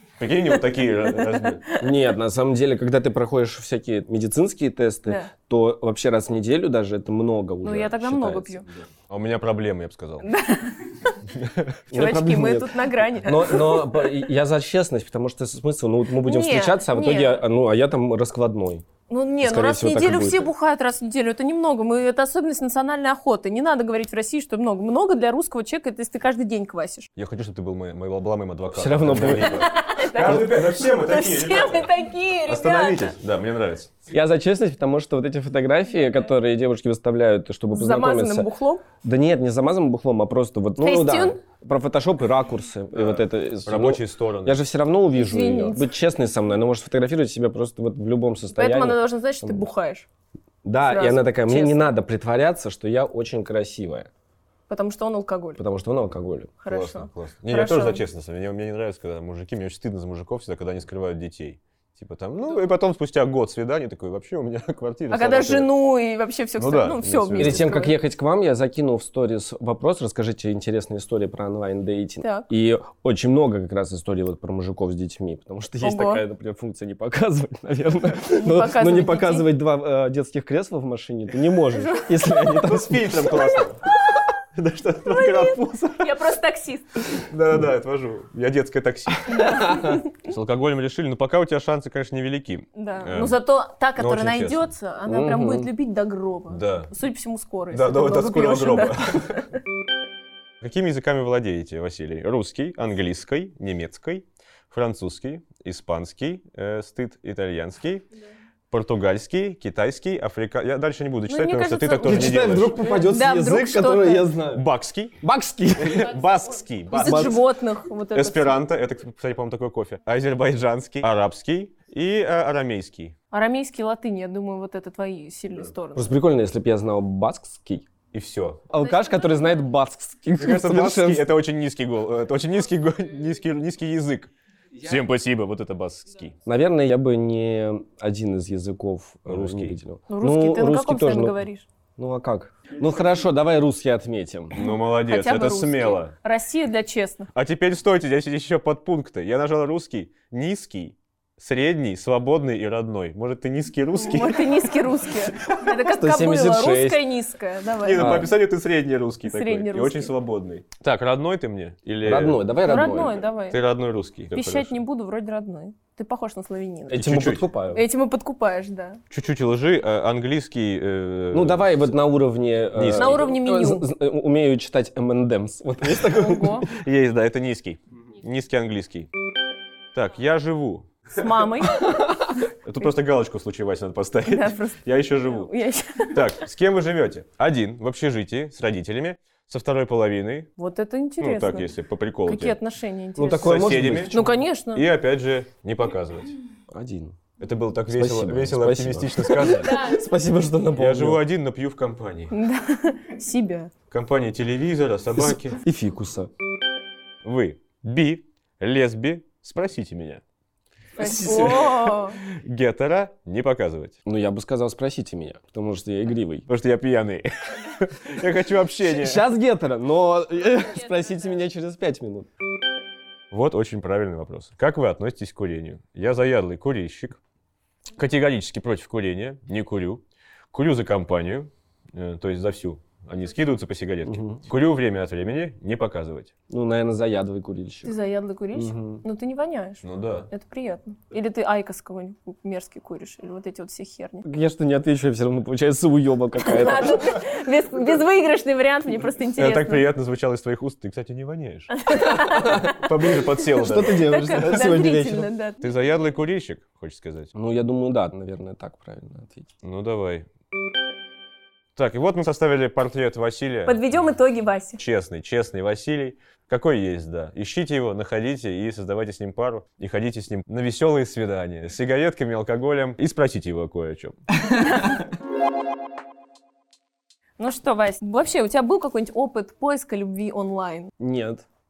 Прикинь, они вот такие раз- разбили. Нет, на самом деле, когда ты проходишь всякие медицинские тесты, Да. то вообще раз в неделю даже это много уже. Ну, я тогда много считается. пью. А у меня проблемы, я бы сказал. У меня Чувачки, проблем мы Ну, нет. тут на грани. Но, но по- я за честность, потому что смысл, ну, вот мы будем Не, встречаться, а в не. итоге, а, ну, а я там раскладной. Ну, не, ну Скорее раз в всего, так и неделю будет. все бухают раз в неделю, это немного. Мы, это особенность национальной охоты. Не надо говорить в России, что много. Много для русского человека, это если ты каждый день квасишь. Я хочу, чтобы ты был моим, моим- была моим адвокатом. Всё равно Когда будет. они- Каждый пять, да все мы такие, Ну, Все ребята. мы такие, ребята. Остановитесь. Да, мне нравится. Я за честность, потому что вот эти фотографии, которые девушки выставляют, чтобы С замазанным познакомиться. бухлом. Да нет, не замазанным бухлом, а просто вот, ну, ну да. Фейстюн? Про фотошоп и ракурсы, и вот это. Рабочие стороны. Я же все равно увижу ее. Извините. Быть честной со мной, она может фотографировать себя просто вот в любом состоянии. Поэтому она должна знать, что ты бухаешь. Да, Сразу, и она такая, мне не честно. надо притворяться, что я очень красивая, Потому что он алкоголь. потому что он алкоголик. Хорошо. Классно, классно. Не, Хорошо. я тоже за честность. Мне, мне не нравится, когда мужики, мне очень стыдно за мужиков всегда, когда они скрывают детей. Типа там, ну и потом спустя год свиданий такой, вообще у меня квартира. А когда саратове». жену и вообще все, Ну кстати, да, ну мне все. связано. Перед Вместе тем, как ехать к вам, я закинул в сторис вопрос, расскажите интересные истории про онлайн-дейтинг. Так. И очень много как раз историй вот про мужиков с детьми, потому что есть Ого. такая, например, функция не показывать, наверное. Не Но, показывать но не детей. показывать два э, детских кресла в машине ты не можешь, если они там... Ну, с фильтром классно. Да что, Я просто таксист. Да-да-да, отвожу. Я детское такси. С алкоголем решили, но пока у тебя шансы, конечно, невелики. Да. Эм, Но зато та, ну, которая очень честно. найдется, она прям Мгм. будет любить до гроба. Да. Судя по всему, скорость. Да, да, вот от скорого гроба. Какими языками владеете, Василий? Русский, английский, немецкий, французский, испанский, э, стыд, итальянский, португальский, китайский, африка... Я дальше не буду читать, мне потому что ты кажется, так тоже Я не Читай, делаешь. вдруг попадется Да, вдруг язык, который что-то. я знаю. Бакский, Бакский. баскский, бас- Из животных. Вот это всё. Эсперанто, это, кстати, по-моему, такой кофе. Азербайджанский, арабский, и э, арамейский. Арамейский, латынь, я думаю, вот это твои Э, сильные стороны. Просто прикольно, если бы я знал баскский. И все. Алкаш, который знает баскский. Мне кажется, В баскский совершенстве. это очень низкий гол, э, это очень низкий, го- низкий, низкий язык. Всем спасибо, вот это баскский. Наверное, я бы не один из языков э, Русский. не выделил. Ну, русский, ты на русский каком тоже, сами ну, говоришь? Ну а как? Ну хорошо, давай русский отметим. Ну молодец, Хотя бы это русский. смело. Россия для честных. А теперь стойте, здесь есть еще подпункты. Я нажал русский, низкий, средний, свободный и родной. Может, ты низкий русский? Вот ты низкий русский. Это как 176. кобыла, русская низкая. Не, ну Давай. по описанию ты средний русский такой. Средний И русский. очень свободный. Так, родной ты мне? Или... Родной, давай Ну, родной. Родной, давай. Ты родной русский. Пищать не буду, вроде родной. Ты похож на славянина. Этим и Чуть-чуть. подкупаю. Этим и подкупаешь, да. Чуть-чуть лжи, э, английский... э, Ну давай вот на уровне... э, Низкий. На уровне э, меню. з- з- э, Умею читать M&M's. Вот есть такое? Ого. Есть, да, это низкий. Низкий английский. Так, я живу. С мамой. Тут просто галочку в случае Вася надо поставить. Да, просто. Я еще живу. Я щас- Так, с кем вы живете? Один, в общежитии, с родителями, со второй половиной. Вот это Ну интересно. так, если по приколу. Какие тебе. отношения интересно. Ну такое может соседями. быть. Ну, конечно. И опять же, не показывать. Один. Это было так весело, Спасибо, весело спасибо. оптимистично сказано. Спасибо, что напомнил. Я живу один, но пью в компании. Да. Себя. В компании телевизора, собаки. И фикуса. Вы би, лесби, спросите меня. Спасибо. О, Гетера не показывать. Ну, я бы сказал, спросите меня, потому что я игривый. Потому что я пьяный. Я хочу общения. Сейчас гетеро, но э, спросите меня через пять минут. Вот очень правильный вопрос. Как вы относитесь к курению? Я заядлый курильщик, категорически против курения, не курю. Курю за компанию, э, то есть за всю. Они скидываются по сигаретке. Мгм. Курю время от времени, не показывать. Ну, наверное, заядлый Ты курильщик. заядлый курильщик? Мгм. Ну, ты не воняешь. Ну да. Это приятно. Или ты Айкос какой-нибудь мерзкий куришь, или вот эти вот все херни. Я что не отвечу, я все равно получается уеба какая-то. Без, безвыигрышный вариант, мне просто Э, интересно. Так приятно звучало из твоих уст. Ты, кстати, не воняешь. Поближе подсел. Ну, Что да. ты делаешь Так сегодня подозрительно, вечером? да. Ты заядлый курильщик, хочешь сказать? Ну, я думаю, да, наверное, так правильно ответить. Ну давай. Так, и вот мы составили портрет Василия. Подведем итоги, Вася. Честный, честный Василий. Какой есть, да. Ищите его, находите и создавайте с ним пару. И ходите с ним на веселые свидания с сигаретками, алкоголем. И спросите его кое о чем. Ну что, Вась, вообще у тебя был какой-нибудь опыт поиска любви онлайн? Нет.